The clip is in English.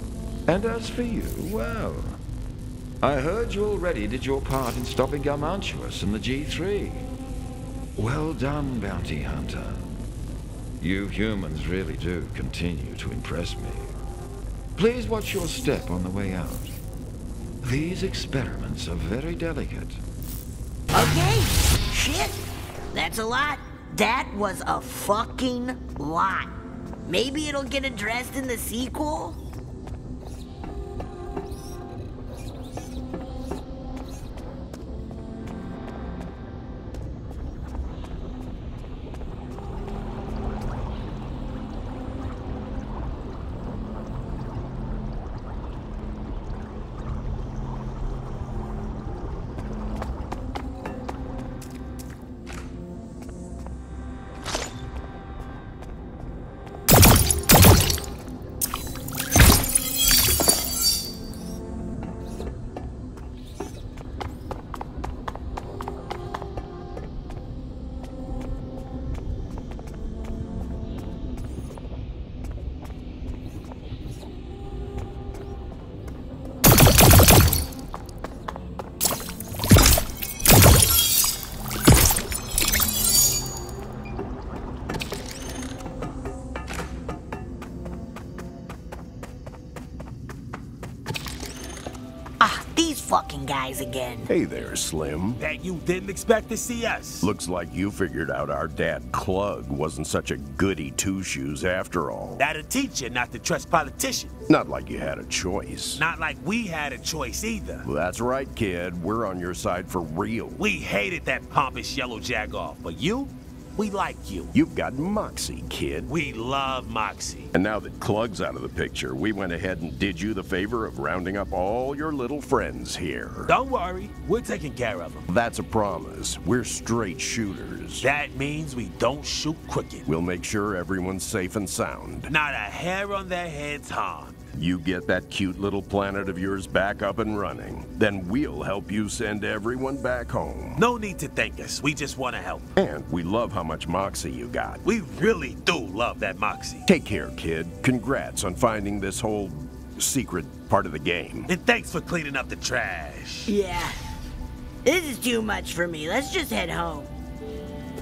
And as for you, well... I heard you already did your part in stopping Garmantuous and the G3. Well done, Bounty Hunter. You humans really do continue to impress me. Please watch your step on the way out. These experiments are very delicate. Okay, shit. That's a lot. That was a fucking lot. Maybe it'll get addressed in the sequel? These fucking guys again. Hey there, Slim. That you didn't expect to see us. Looks like you figured out our dad Clug wasn't such a goody two-shoes after all. That'll teach you not to trust politicians. Not like you had a choice. Not like we had a choice either. That's right, kid. We're on your side for real. We hated that pompous yellow jagoff, but you? We like you. You've got moxie, kid. We love Moxie. And now that Clug's out of the picture, we went ahead and did you the favor of rounding up all your little friends here. Don't worry, we're taking care of them. That's a promise. We're straight shooters. That means we don't shoot crooked. We'll make sure everyone's safe and sound. Not a hair on their heads harmed. You get that cute little planet of yours back up and running. Then we'll help you send everyone back home. No need to thank us, we just want to help. And we love how much moxie you got. We really do love that Moxie. Take care, kid. Congrats on finding this whole secret part of the game. And thanks for cleaning up the trash. Yeah. This is too much for me. Let's just head home.